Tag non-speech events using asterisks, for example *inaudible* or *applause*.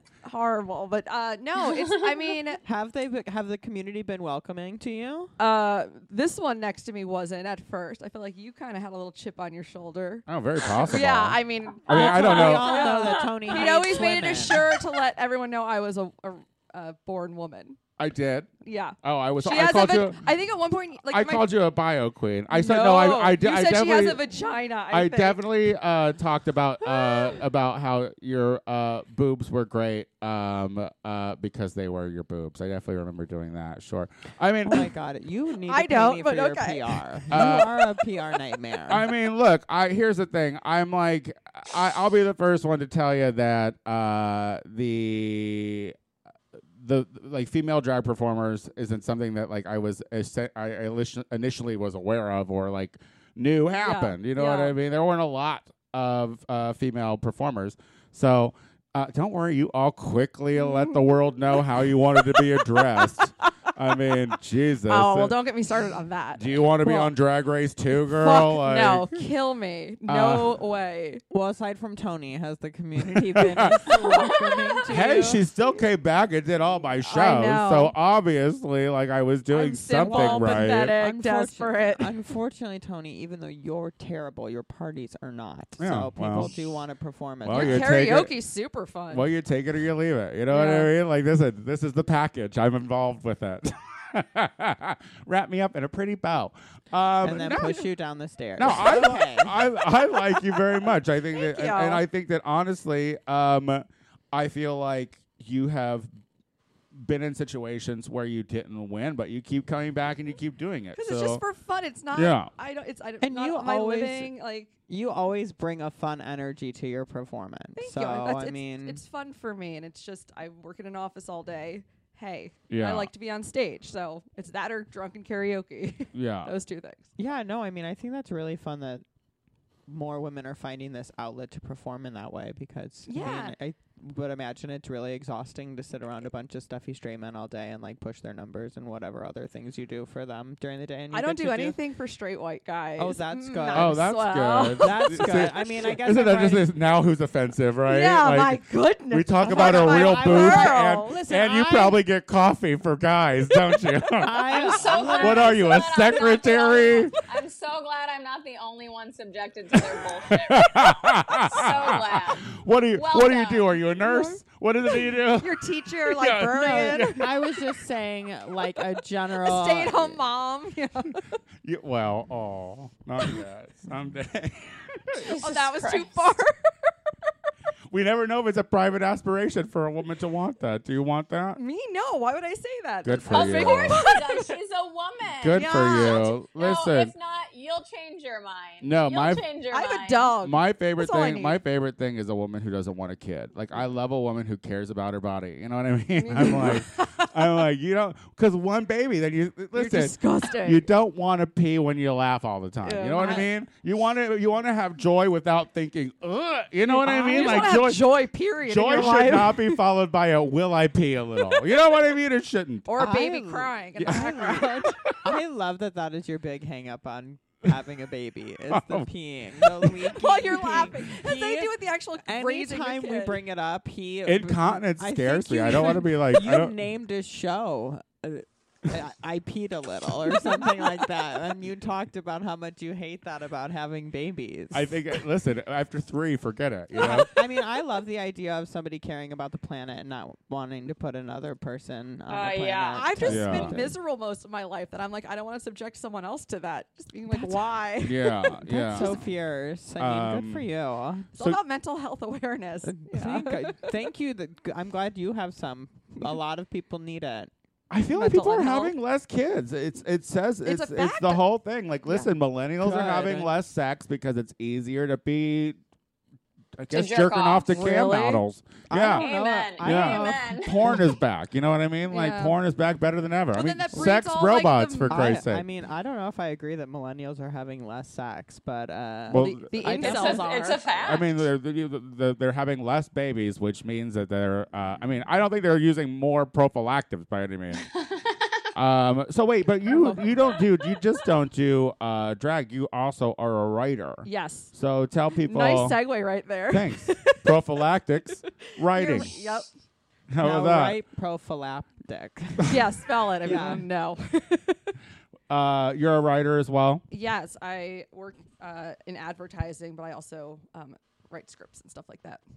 horrible. But uh, no, it's. I mean, have they be- have the community been welcoming to you? uh, this one next to me wasn't at first. I feel like you kind of had a little chip on your shoulder. Oh, very possible. Yeah, I mean, I mean, I don't know. We all know that Tony. he hates always made it a women. shirt to let everyone know I was a, a, a born woman. I did. Yeah. Oh, I was. she I has a called vag- you. I think at one point, like I my- called you a bio queen. I said no, no. I, I, de- you I said she definitely. has a vagina. I, I think. definitely uh, talked about uh, about how your uh, boobs were great um, uh, because they were your boobs. I definitely remember doing that. Sure. I mean, Oh my god, you need. I to pay don't, me but for okay. Your PR. *laughs* Uh, you are a PR nightmare. *laughs* I mean, look. I here's the thing. I'm like, I, I'll be the first one to tell you that uh, the the like female drag performers isn't something that like I was es- I I initi- initially was aware of or like knew happened. You know what yeah. I mean? There weren't a lot of uh, female performers, so. Uh, don't worry, you all quickly let the world know how you wanted to be *laughs* addressed. I mean, Jesus. Oh well, don't get me started on that. Do you want to be Well, on Drag Race too, girl? Fuck Like- no, kill me. No Uh, way. Well, aside from Tony, has the community been welcoming to Hey, you? she still came back and did all my shows. know. So obviously, like I was doing I'm simple, something right. pathetic. desperate. Unfortunately, Tony, even though you're terrible, your parties are not. Yeah, so people well. do want to perform at Well, them. oh, you're- take it- Karaoke's super fun. Well, you take it or you leave it. You know what I Yeah. mean? Like this is this is the package. I'm involved with it. *laughs* Wrap me up in a pretty bow. Um, and then *laughs* no, push you down the stairs. No, I, okay. I I like you very much. I think that, Thank and, you. and I think that honestly, um, I feel like you have been in situations where you didn't win, but you keep coming back and you keep doing it. because so. it's just for fun. It's not. Yeah. I don't. It's. I don't. And not you my always- living. Like. you always bring a fun energy to your performance. Thank so you. That's- I it's, mean, it's fun for me, and it's just I work in an office all day. Hey, Yeah. I like to be on stage, so it's that or drunken karaoke. *laughs* yeah. Those two things. yeah, no, I mean, I think that's really fun that more women are finding this outlet to perform in that way because Yeah. I mean, I would imagine it's really exhausting to sit around a bunch of stuffy straight men all day and like push their numbers and whatever other things you do for them during the day. And you I don't get do to *laughs* anything for straight white guys. Oh, that's Mm, good. I'm Oh, that's swell. *laughs* good. That's See, good. I mean, I guess Isn't that everybody- just this now who's offensive, right? Yeah, Like, my goodness. we talk about a my real girl. boob, and, Listen, and you I- probably get coffee for guys, don't *laughs* you? I'm I'm so glad what I'm are you, a glad I'm not the only secretary? one- I'm so glad I'm not the only one subjected to their bullshit. so glad. *laughs* What do you? what do you Welcome. do? Are you a nurse? What is it that you *laughs* do? your *laughs* teacher, Yeah, no, librarian, yeah. I was just saying, like a general *laughs* a stay-at-home mom. *laughs* you know. You- well, *laughs* oh, not yet. *laughs* Someday Oh, that was too Christ. far. we never know if it's a private aspiration for a woman to want that. Do you want that? *laughs* Me? No. Why would I say that? Good That's for not Of you. fair. course she does. Oh She's a woman. Good Yeah. for you. Listen, No, if not, you'll change your mind. No, You'll my- change your I'm a mind. dog. My favorite That's all I thing, need. Mm. my favorite thing is a woman who doesn't want a kid. Like I love a woman who cares about her body. You know what I *laughs* mean? I'm like, I'm like, you know, because one baby, then you You're listen. disgusting. you don't want to pee when you laugh all the time. Yeah, you know what I my- mean? You want to you want to have joy without thinking. Ugh. You know what I You mean? just wanna Like have joy, joy. Period. in joy your should life. not be followed by a will I pee a little. You know what I mean? It *laughs* shouldn't. *laughs* Or a baby I'm- crying in *laughs* the Yeah. background. *laughs* *laughs* I love that that is your big hang up on having a baby. It's the *laughs* Oh. peeing. The leaky *laughs* While you're peeing. laughing, has nothing to He- do with the actual raising a Anytime we kid. bring it up, he Incontinence I think scares me. you I don't want to *laughs* should- be like. I You don't, named a show. uh, I, I peed a little or something like that, and you talked about how much you hate that about having babies. I think. Listen, after three, forget it. *laughs* You know. I mean, I love the idea of somebody caring about the planet and not wanting to put another person on the Oh, planet. yeah. Uh, I've just Yeah. been miserable most of my life that I'm like, I don't want to subject someone else to that. Just being like, *laughs* why? yeah. Yeah. That's so fierce. I mean, good for Um, you. It's all so- about mental health awareness. Yeah. Thank, *laughs* I- thank you. That g- I'm glad you have some. A lot of people need it. I feel like mental people are unhealth. having less kids. It's it says it's It's a it's, fact. the whole thing. Like, listen, millennials are Good. having less sex because it's easier to be, I guess, jerk jerking off, off. to cam Really? models. I Yeah, don't know. Amen. I don't know if *laughs* Amen. porn *laughs* is back. You know what I mean? Like, Yeah. porn is back better than ever. I Well, mean, then that breeds sex all, like, robots the- for I, Christ's sake. I mean, I don't know if I agree that millennials are having less sex, but uh, Well, the, the I incels guess It's are. a, it's a fact. I mean, they're, they're, they're- they're having less babies, which means that they're. Uh, I mean, I don't think they're using more prophylactics by any *laughs* means. um, so wait, but you you don't do you just don't do uh, drag. You also are a writer. Yes. So tell people. Nice segue right there. *laughs* Thanks. prophylactics You're- writing. *laughs* Yep. How now about that? right prophylactic. *laughs* Yeah, spell it. Yeah. *laughs* Everyone. No. Uh, you're a writer as well. yes, I work uh, in advertising, but I also um, write scripts and stuff like that.